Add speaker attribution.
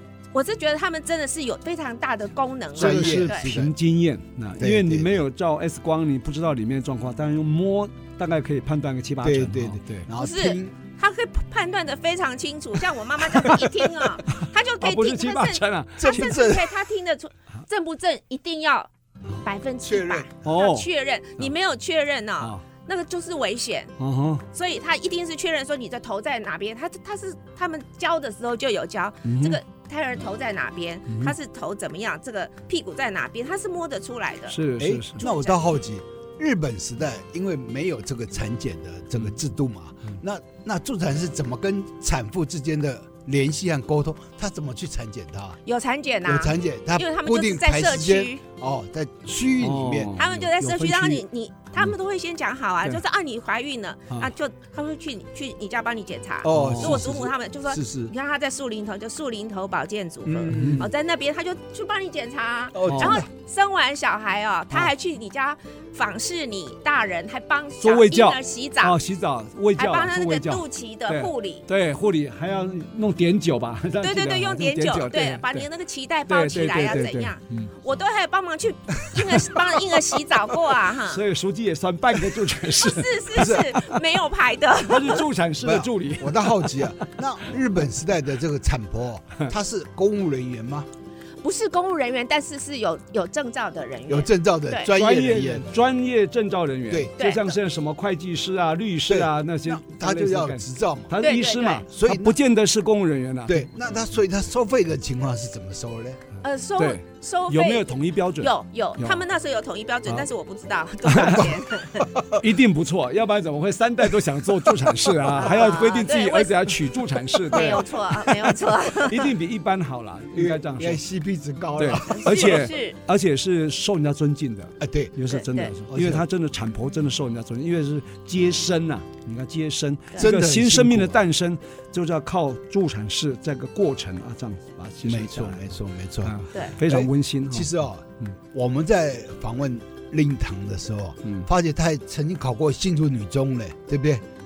Speaker 1: 我是觉得他们真的是有非常大的功能啊，
Speaker 2: 专
Speaker 3: 这个
Speaker 2: 业
Speaker 3: 是
Speaker 1: 对
Speaker 3: 凭经验，那因
Speaker 2: 对
Speaker 3: 为你
Speaker 2: 对
Speaker 3: 没有照 X 光，你不知道里面的状况，但是用摸大概可以判断个七八成。
Speaker 2: 对对
Speaker 3: 哦对，
Speaker 2: 然后
Speaker 1: 不是
Speaker 2: 听
Speaker 1: 他可以判断的非常清楚， 像我妈妈就是一听 啊、她就可
Speaker 3: 啊
Speaker 1: 以
Speaker 3: 不是七
Speaker 1: 听，
Speaker 3: 八
Speaker 1: 她甚
Speaker 3: 成啊，
Speaker 2: 正
Speaker 1: 她
Speaker 2: 不
Speaker 1: 甚
Speaker 2: 正
Speaker 1: 至可以她听得出正不正，一定要百分之
Speaker 2: 确
Speaker 1: 百
Speaker 2: 认。
Speaker 1: 要
Speaker 3: 哦，
Speaker 1: 确认，你没有确认呢、
Speaker 3: 啊，
Speaker 1: 那个就是危险，
Speaker 3: 嗯哼
Speaker 1: 所以她一定是确认说你的头在哪边。她她是他们教的时候就有教、
Speaker 3: 嗯哼，
Speaker 1: 这个胎儿头在哪边
Speaker 3: 嗯，
Speaker 1: 她是头怎么样，这个屁股在哪边，她是摸得出来的。
Speaker 3: 是
Speaker 2: 哎
Speaker 3: 是是，，
Speaker 2: 那我倒好奇，日本时代因为没有这个产检的这个制度嘛，
Speaker 3: 嗯
Speaker 2: 那那助产是怎么跟产妇之间的联系和沟通？他怎么去产检她？
Speaker 1: 有产检呐、
Speaker 2: 有产检，他
Speaker 1: 因为他们
Speaker 2: 固
Speaker 1: 就是
Speaker 2: 定
Speaker 1: 在
Speaker 2: 排
Speaker 1: 社
Speaker 2: 时间
Speaker 1: 区。
Speaker 2: 哦，在区域里面
Speaker 3: 哦
Speaker 1: 他们就在社
Speaker 3: 有分
Speaker 1: 区，然后你你他们都会先讲好啊，
Speaker 3: 对
Speaker 1: 就是啊你怀孕了
Speaker 3: 啊
Speaker 1: 啊，就他会去你去你家帮你检查。
Speaker 2: 哦，
Speaker 1: 所以我祖母他们就说，
Speaker 2: 是是
Speaker 1: 你，看他在树林头就树林头保健组合，
Speaker 2: 嗯
Speaker 1: 哦在那边他就去帮你检查啊。
Speaker 2: 哦
Speaker 3: 哦
Speaker 1: 然后生完小孩哦，他还去你家访视你大人，还帮
Speaker 3: 做
Speaker 1: 小
Speaker 3: 胃
Speaker 1: 婴
Speaker 3: 教
Speaker 1: 儿洗
Speaker 3: 哦，
Speaker 1: 澡，
Speaker 3: 洗澡喂
Speaker 1: 还
Speaker 3: 教
Speaker 1: 帮
Speaker 3: 啊，
Speaker 1: 他
Speaker 3: 做
Speaker 1: 那
Speaker 3: 喂
Speaker 1: 个
Speaker 3: 教，
Speaker 1: 肚
Speaker 3: 对
Speaker 1: 脐的护理。
Speaker 3: 对，护理还要弄碘酒吧？对
Speaker 1: 对对对，用碘酒，对，把你
Speaker 3: 对
Speaker 1: 那个脐带包起来啊，
Speaker 3: 对
Speaker 1: 怎样？？
Speaker 3: 对对对对嗯
Speaker 1: 我都还帮忙去婴儿帮婴儿洗澡过啊，哈，
Speaker 3: 所以书记也算半个助产士
Speaker 1: 不， 是是是，没有牌的，
Speaker 3: 他是助产士的助理。
Speaker 2: 我倒好奇啊，那日本时代的这个产 婆，哦她是公务人员吗？
Speaker 1: 不是公务人员，但是是有有证照的人员，
Speaker 2: 有证照的
Speaker 1: 对
Speaker 2: 专业人员
Speaker 3: 人，专业证照人员，
Speaker 2: 对
Speaker 3: 就像是什么会计师啊、律师啊那些
Speaker 2: 那，她就要有执照嘛。
Speaker 3: 他是医师嘛
Speaker 1: 对，
Speaker 2: 对对所以
Speaker 3: 他
Speaker 2: 那
Speaker 3: 不见得是公务人员啊呐。，
Speaker 2: 对，那她所以她收费的情况是怎么收呢？
Speaker 1: 呃收
Speaker 3: 对
Speaker 1: 收费
Speaker 3: 有没有统一标准？
Speaker 1: 有有
Speaker 3: 有，
Speaker 1: 他们那时候有统一标准
Speaker 3: 啊，
Speaker 1: 但是我不知道多少钱。
Speaker 2: 呃
Speaker 3: 一定不错，要不然怎么会三代都想做助产士 啊？还要规定自己
Speaker 1: 对我
Speaker 3: 儿子要娶助产 士，
Speaker 1: 没
Speaker 3: 对，
Speaker 1: 有错，啊没有错。
Speaker 3: 一定比一般好啦，
Speaker 2: 嗯
Speaker 3: 应该这样
Speaker 2: 因为
Speaker 3: 说。
Speaker 2: CP 值高
Speaker 3: 对
Speaker 2: 了。，
Speaker 3: 而且
Speaker 1: 是
Speaker 3: 而且是受人家尊敬的，
Speaker 2: 啊，对，
Speaker 3: 也是真的
Speaker 1: 对对，
Speaker 3: 因为他真的产婆真的受人家尊敬，因为是接生呐。你看接生，
Speaker 1: 对
Speaker 3: 这
Speaker 2: 真的
Speaker 3: 个
Speaker 2: 很辛
Speaker 3: 新
Speaker 2: 苦
Speaker 3: 生命的诞生就是要靠助产士这个过程啊，这样子把它牺牲
Speaker 2: 没错
Speaker 3: 下，来
Speaker 2: 没错，没错。
Speaker 3: 啊，
Speaker 1: 对
Speaker 3: 非常温馨。
Speaker 2: 其
Speaker 3: 哈，
Speaker 2: 实哦
Speaker 3: 嗯，
Speaker 2: 我们在访问令堂的时候，
Speaker 3: 嗯，
Speaker 2: 发觉她也曾经考过新竹女中嘞，对不对？